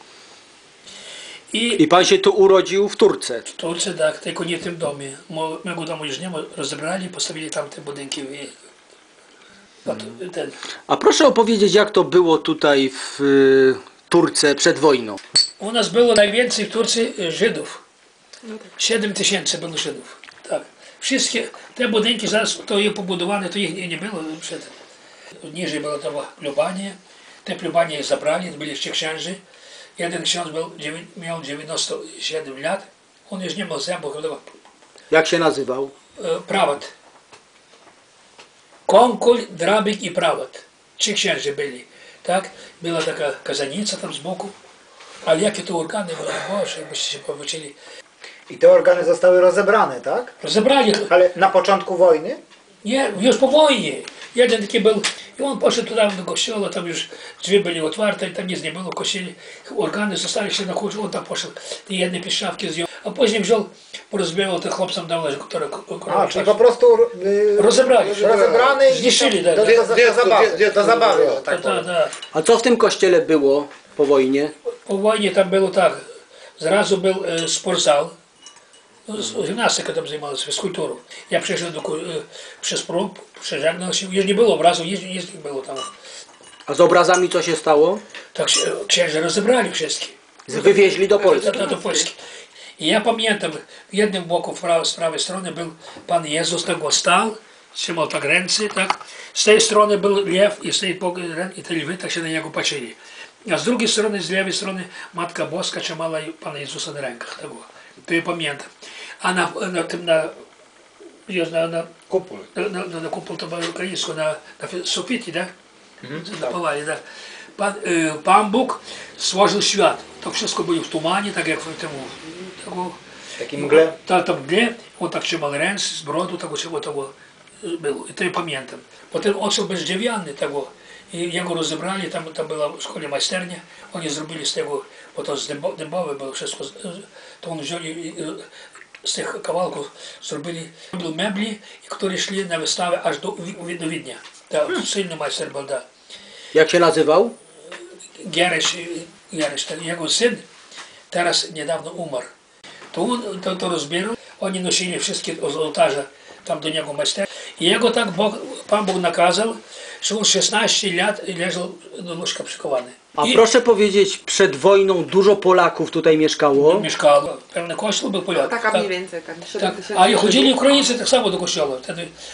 I I pan się tu urodził w Turce. w Turcji, tak, tylko nie w tym domie. Mo- Mojego domu już nie ma, rozebrali, postawili tam te budynki. A no Ten, A proszę opowiedzieć, jak to było tutaj w e, Turce przed wojną u nas było najwięcej w Turcji e, Żydów. 7 tysięcy było Żydów. Tak. Wszystkie te budynki zaraz to je pobudowane, to ich nie, było przed. Niżej było to plubanie. Te plubanie zabrali, byli jeszcze księży. Jeden ksiądz był, miał 97 lat. On już nie miał zębów, Jak się nazywał? e, prawat. Konkul, drabik i prawat. Trzy księży byli. Tak? Była taka kazanica tam z boku. Ale jakie to organy były, Boże, jakbyście się powrócili. I te organy zostały rozebrane, tak? Rozebrali, Ale na początku wojny? nie, już po wojnie. Jeden taki był, i on poszedł tam do kościoła, tam już drzwi byli otwarte, tam nic nie było w kościele. Organy zostali się na kurzu, on tam poszedł, te jedne pieszczawki zdjął. A później wziął, porozbierał tych chłopcom dał, które A, czyli po prostu y, Rozebrali. rozebrany i Zniszczyli, do, do, do, do zabawy. Do Tak, tak tak, tak. A co w tym kościele było po wojnie? Po wojnie tam było tak. Zrazu był e, sportzal. No, z- mhm. Gimnastyka tam zajmowalась, się Я przyszedł do, ku- e, przez próg, przeżegnał się. Już nie było obrazu, nic, nic nie było tam. A z obrazami co się stało? Tak się księża rozebrali wszystkie. Wywieźli do Polski. Do, do Polski. I ja pamiętam, w jednym boku z prawej strony był Pan Jezus, tak go stał, trzymał tak ręce, tak. Z tej strony był lew i z tej po- i te lwy tak się na niego patrzyli. A z drugiej strony, z lewej strony Matka Boska trzymała Pana Jezusa na rękach tego. To ja pamiętam. A na, na tym na, na, na kupol. Na, na, na, na kupol to było ukraińsko, na, na suficie, tak? Mhm. Zapawali, tak. Pan, y, Pan Bóg stworzył świat. To wszystko było w tumanie, tak jak w tym... Tego, Takiej mgle? Tak, tam mgle. On tak trzymał ręce z brodu, tego, czego tego było. I to ja pamiętam. Potem odszedł bez dziewiany tego. Była w szkole majsternia, oni zrobili z tego, bo to z dębo- dębowe było wszystko, z- to on wziął i, i, z tych kawałków zrobili były mebli, które szli na wystawę aż do, Wi- do Widnia. Tak, silny majster był, da. Jak się nazywał? Gieresz, Gieresz, ten jego syn, teraz niedawno umarł. To on to, to rozbierał, oni nosili wszystkie z ołtarza tam do niego majster. I jego tak Bóg, Pan Bóg nakazał, że on 16 lat leżał do łóżka przykowany. A I proszę powiedzieć, przed wojną dużo Polaków tutaj mieszkało. mieszkał, pewny kościół był Polak. Taka mniej więcej, tak, 7 Tak, tysięcy. a i chodzili Ukraińcy tak samo do kościoła. Wtedy